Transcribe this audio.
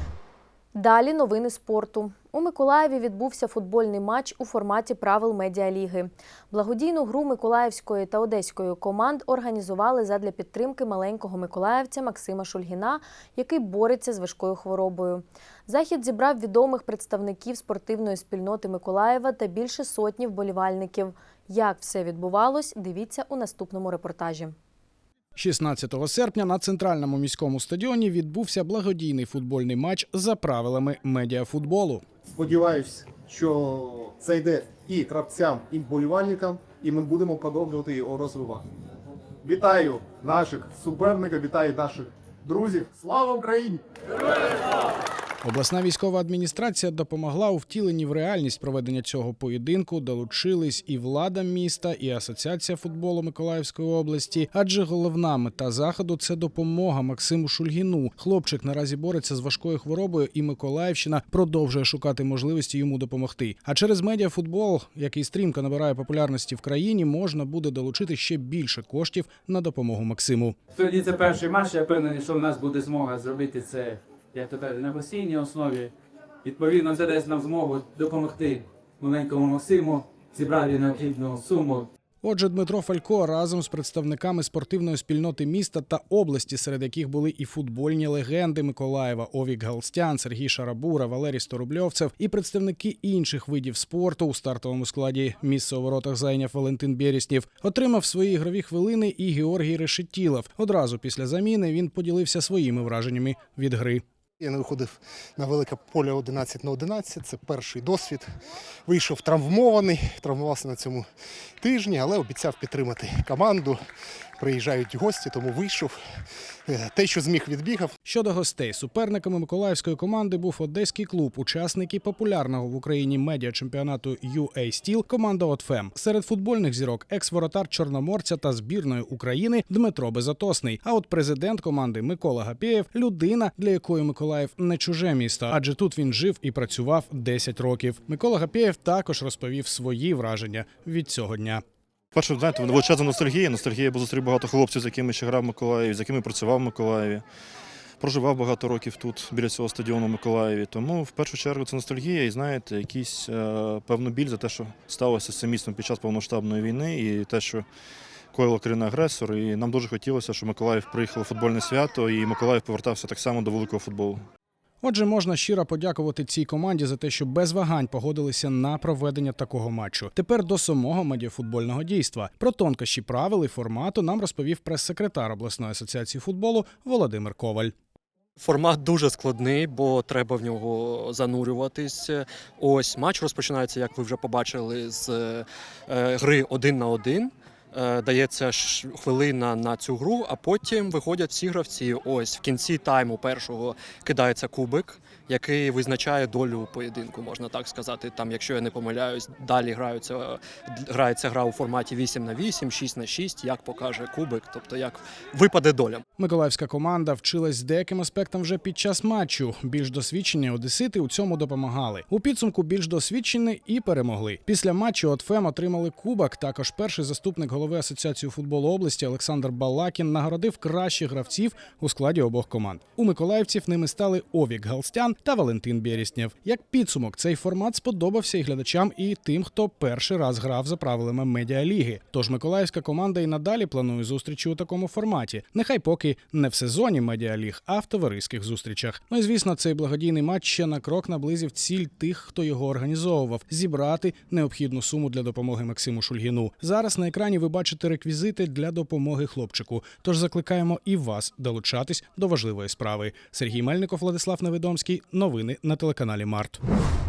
Далі новини спорту. У Миколаєві відбувся футбольний матч у форматі правил медіаліги. Благодійну гру Миколаївської та Одеської команд організували задля підтримки маленького миколаївця Максима Шульгіна, який бореться з важкою хворобою. Захід зібрав відомих представників спортивної спільноти Миколаєва та більше сотні вболівальників. Як все відбувалось, дивіться у наступному репортажі. 16 серпня на центральному міському стадіоні відбувся благодійний футбольний матч за правилами медіафутболу. Сподіваюсь, що це йде і гравцям, і вболівальникам, і ми будемо продовжувати його розвивати. Вітаю наших суперників, вітаю наших друзів. Слава Україні! Обласна військова адміністрація допомогла у втіленні в реальність проведення цього поєдинку. Долучились і влада міста, і асоціація футболу Миколаївської області. Адже головна мета заходу це допомога Максиму Шульгіну. Хлопчик наразі бореться з важкою хворобою, і Миколаївщина продовжує шукати можливості йому допомогти. А через медіафутбол, який стрімко набирає популярності в країні, можна буде долучити ще більше коштів на допомогу Максиму. Сьогодні це перший матч. Я впевнений, що в нас буде змога зробити це як то кажуть, на постійній основі. Відповідно, це дасть нам змогу допомогти маленькому Максиму зібрати необхідну суму Отже, Дмитро Фалько разом з представниками спортивної спільноти міста та області, серед яких були і футбольні легенди Миколаєва, Овік Галстян, Сергій Шарабура, Валерій Сторубльовцев і представники інших видів спорту у стартовому складі місце у воротах зайняв Валентин Беріснів. Отримав свої ігрові хвилини і Георгій Решетілов. Одразу після заміни він поділився своїми враженнями від гри. Я не виходив на велике поле 11 на 11. Це перший досвід. Вийшов травмований, травмувався на цьому тижні, але обіцяв підтримати команду. Приїжджають гості, тому вийшов. Е, Те, що зміг, відбігав. Щодо гостей, суперниками миколаївської команди був одеський клуб, учасники популярного в Україні медіа чемпіонату UA Steel команда Отфем. Серед футбольних зірок екс-воротар Чорноморця та збірної України Дмитро Безотосний. А от президент команди Микола Гапєєв людина, для якої Миколаїв не чуже місто, адже тут він жив і працював 10 років. Микола Гапєєв також розповів свої враження від цього дня. Перше, знаєте, величезна ностальгія. Ностальгія, бо зустрів багато хлопців, з якими ще грав в Миколаєві, з якими працював в Миколаєві. Проживав багато років тут, біля цього стадіону в Миколаєві. Тому в першу чергу це ностальгія і, знаєте, якийсь е, певну біль за те, що сталося з цим містом під час повноштабної війни, і те, що коїло країна агресор. І нам дуже хотілося, щоб Миколаїв приїхало футбольне свято, і Миколаїв повертався так само до великого футболу. Отже, можна щиро подякувати цій команді за те, що без вагань погодилися на проведення такого матчу. Тепер до самого медіафутбольного дійства. Про тонкощі правил і формату нам розповів прес-секретар обласної асоціації футболу Володимир Коваль. Формат дуже складний, бо треба в нього занурюватись. Ось матч розпочинається, як ви вже побачили, з е, гри один на один. Е, Дається хвилина на цю гру, а потім виходять всі гравці. Ось в кінці тайму першого кидається кубик, який визначає долю поєдинку, можна так сказати. Там, якщо я не помиляюсь, далі граються, грається гра у форматі 8 на 8, 6 на 6, як покаже кубик, тобто як випаде доля. Миколаївська команда вчилась деяким аспектам вже під час матчу. Більш досвідчені одесити у цьому допомагали. У підсумку більш досвідчені і перемогли. Після матчу Отфем отримали кубок. Також перший заступник голови асоціації футболу області Олександр Балакін нагородив кращих гравців у складі обох команд. У миколаївців ними стали Овік Галстян та Валентин Беріснєв. Як підсумок, цей формат сподобався і глядачам, і тим, хто перший раз грав за правилами медіаліги. Тож миколаївська команда і надалі планує зустрічі у такому форматі. Нехай поки не в сезоні медіаліг, а в товариських зустрічах. Ну і звісно, цей благодійний матч ще на крок наблизив ціль тих, хто його організовував зібрати необхідну суму для допомоги Максиму Шульгіну. Зараз на екрані ви бачите реквізити для допомоги хлопчику. Тож закликаємо і вас долучатись до важливої справи. Сергій Мельников, Владислав Невідомський. Новини на телеканалі Март.